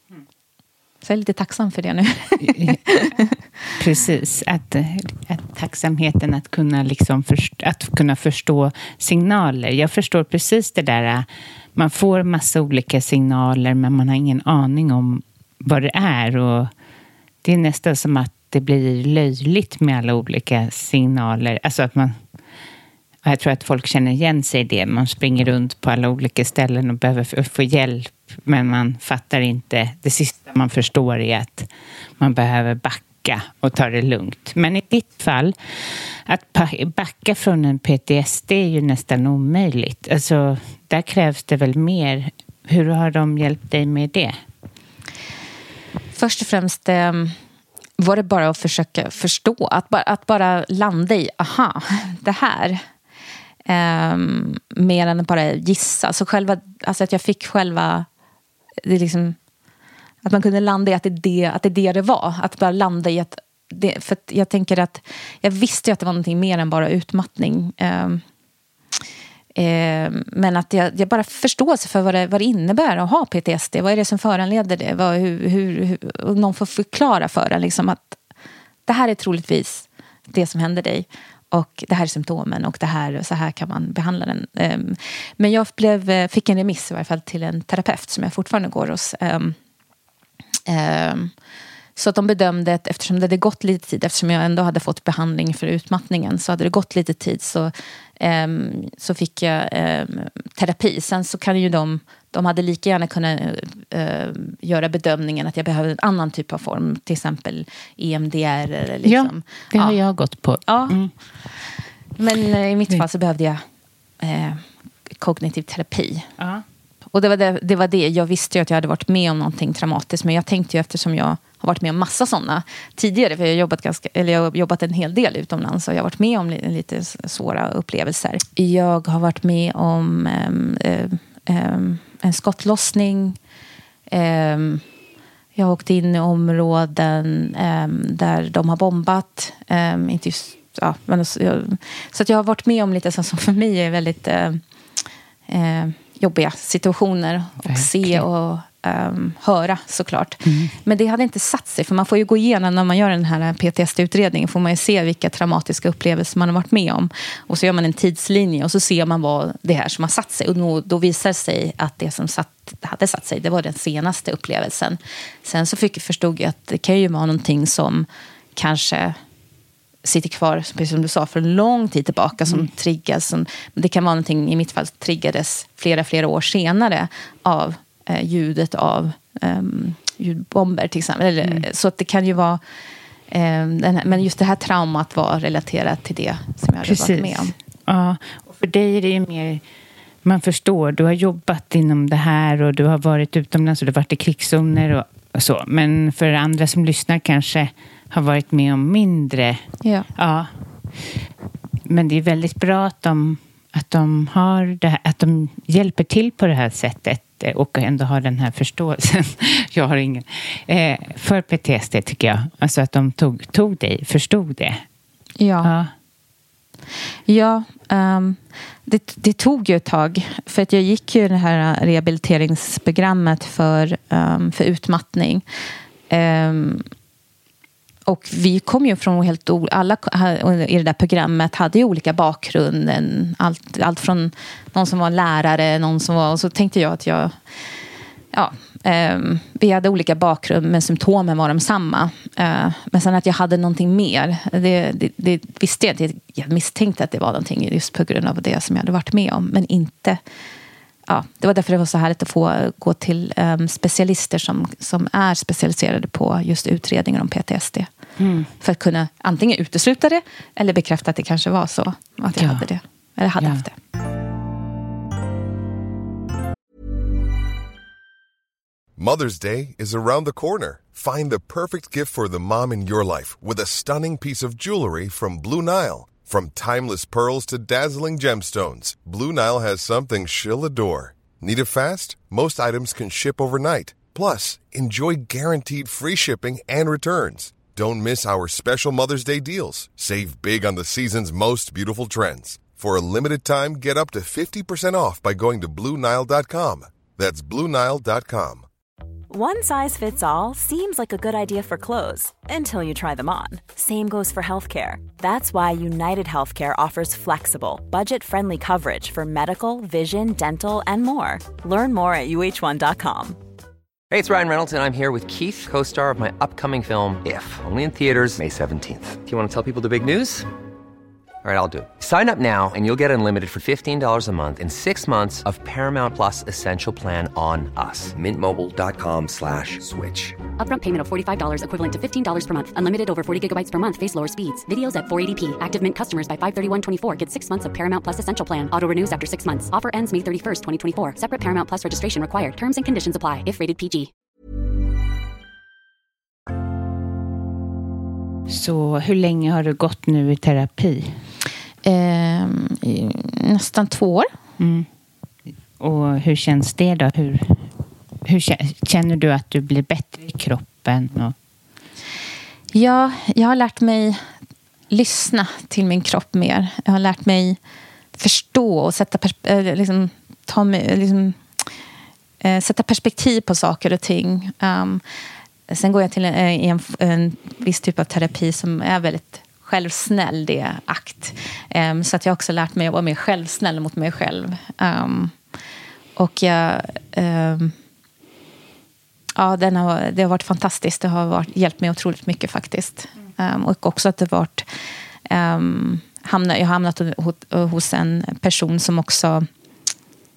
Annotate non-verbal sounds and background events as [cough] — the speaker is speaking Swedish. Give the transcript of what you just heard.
Så jag är lite tacksam för det nu. [laughs] Precis, att, att tacksamheten att kunna, liksom först, att kunna förstå signaler. Jag förstår precis det där man får massa olika signaler men man har ingen aning om vad det är. Och det är nästan som att det blir löjligt med alla olika signaler. Alltså att man... Jag tror att folk känner igen sig i det. Man springer runt på alla olika ställen och behöver få hjälp, men man fattar inte. Det sista man förstår är att man behöver backa och ta det lugnt. Men i ditt fall, att backa från en PTSD är ju nästan omöjligt. Alltså, där krävs det väl mer. Hur har de hjälpt dig med det? Först och främst eh, var det bara att försöka förstå. Att bara, att bara landa i, aha, det här. Eh, mer än att bara gissa. Så själva, alltså att jag fick själva... Det liksom, att man kunde landa i att det, är det, att det är det det var. Att bara landa i att... Det, för att jag tänker att jag visste ju att det var någonting mer än bara utmattning. Eh, Eh, men att jag, jag bara förståelse för vad det, vad det innebär att ha PTSD. Vad är det som föranleder det? Vad, hur, hur, hur, någon får förklara för en liksom att det här är troligtvis det som händer dig. Och det här är symptomen och det här, så här kan man behandla den. Ehm, men jag blev, fick en remiss i varje fall till en terapeut som jag fortfarande går hos. Ehm, Ehm, ehm, så att de bedömde att eftersom det hade gått lite tid, eftersom jag ändå hade fått behandling för utmattningen, så hade det gått lite tid så um, så fick jag um, terapi. Sen så kan ju de, de hade lika gärna kunnat uh, göra bedömningen att jag behöver en annan typ av form, till exempel EMDR. Eller liksom. Ja, det har ja. jag gått på. Ja. Mm. Men uh, i mitt fall så behövde jag uh, kognitiv terapi. Ja. Och det var det, det var det. Jag visste ju att jag hade varit med om någonting traumatiskt. Men jag tänkte ju eftersom jag har varit med om massa sådana tidigare. För jag har jobbat, ganska, eller jag har jobbat en hel del utomlands och jag har varit med om lite svåra upplevelser. Jag har varit med om um, um, en skottlossning. Um, jag har åkt in i områden där de har bombat. inte just, ja, men, så, så att jag har varit med om lite som för mig är väldigt uh, uh, jobbiga situationer. Och Verkligen. se och um, höra såklart. Mm. Men det hade inte satt sig. För man får ju gå igenom när man gör den här PTSD-utredningen. får man ju se vilka traumatiska upplevelser man har varit med om. Och så gör man en tidslinje och så ser man vad det är som har satt sig. Och då, då visar det sig att det som satt, hade satt sig, det var den senaste upplevelsen. Sen så fick, förstod jag att det kan ju vara någonting som kanske sitter kvar, precis som du sa, för en lång tid tillbaka som mm. triggas. Som, det kan vara någonting, i mitt fall triggades flera, flera år senare av eh, ljudet av eh, ljudbomber till exempel. Mm. Så att det kan ju vara... Eh, här, men just det här traumat var relaterat till det som jag hade Precis. varit med om. Ja, och för dig är det ju mer... Man förstår, du har jobbat inom det här och du har varit utomlands och du har varit i krigszoner och så. Men för andra som lyssnar kanske har varit med om mindre. Ja. ja. Men det är väldigt bra att de, att de, har det här, att de hjälper till på det här sättet och ändå har den här förståelsen. [laughs] Jag har ingen. Eh, för PTSD tycker jag. Alltså att de tog, tog dig, förstod det. Ja. Ja, ja um, det, det, tog ju ett tag. För att jag gick ju det här rehabiliteringsprogrammet för, um, för utmattning. Um, och vi kom ju från helt alla i det där programmet hade ju olika bakgrund. Allt, allt från någon som var lärare, någon som var... Och så tänkte jag att jag... Ja, eh, vi hade olika bakgrund, men symptomen var de samma. Eh, men sen att jag hade någonting mer, det, det, det visste jag inte. Jag misstänkte att det var någonting just på grund av det som jag hade varit med om, men inte ja, det var därför det var så härligt att få gå till um, specialister som, som är specialiserade på just utredningar om PTSD. Mm. För att kunna antingen utesluta det eller bekräfta att det kanske var så. Att jag ja. hade det. Eller hade ja. haft det. Mother's Day is around the corner. Find the perfect gift for the mom in your life with a stunning piece of jewelry from Blue Nile. From timeless pearls to dazzling gemstones, Blue Nile has something she'll adore. Need it fast? Most items can ship overnight. Plus, enjoy guaranteed free shipping and returns. Don't miss our special Mother's Day deals. Save big on the season's most beautiful trends. For a limited time, get up to 50% off by going to Bluenile.com. That's Bluenile.com. One size fits all seems like a good idea for clothes until you try them on. Same goes for healthcare. That's why United Healthcare offers flexible, budget friendly coverage for medical, vision, dental, and more. Learn more at uh1.com. Hey, it's Ryan Reynolds, and I'm here with Keith, co star of my upcoming film, If, only in theaters, May 17th. Do you want to tell people the big news? All right, I'll do it. Sign up now and you'll get unlimited for $15 a month in six months of Paramount Plus Essential Plan on us. Mintmobile.com slash switch. Upfront payment of $45 equivalent to $15 per month. Unlimited over 40 gigabytes per month. Face lower speeds. Videos at 480p. Active Mint customers by 531.24 get six months of Paramount Plus Essential Plan. Auto renews after six months. Offer ends May 31st, 2024. Separate Paramount Plus registration required. Terms and conditions apply if rated PG. Så hur länge har du gått nu i terapi? Eh, nästan två år. Mm. Och hur känns det då? Hur, hur känner du att du blir bättre i kroppen? Och... Ja, jag har lärt mig lyssna till min kropp mer. Jag har lärt mig förstå och sätta, eh, liksom, ta mig, liksom, eh, sätta perspektiv på saker och ting. Um, sen går jag till en, eh, en, en viss typ av terapi som är väldigt självsnäll, det är akt. Um, så att jag har också lärt mig att vara mer självsnäll mot mig själv. Um, och jag... Um, ja, den har, det har varit fantastiskt. Det har varit, hjälpt mig otroligt mycket faktiskt. Um, och också att det har varit... Um, hamna, jag har hamnat hos, en person som också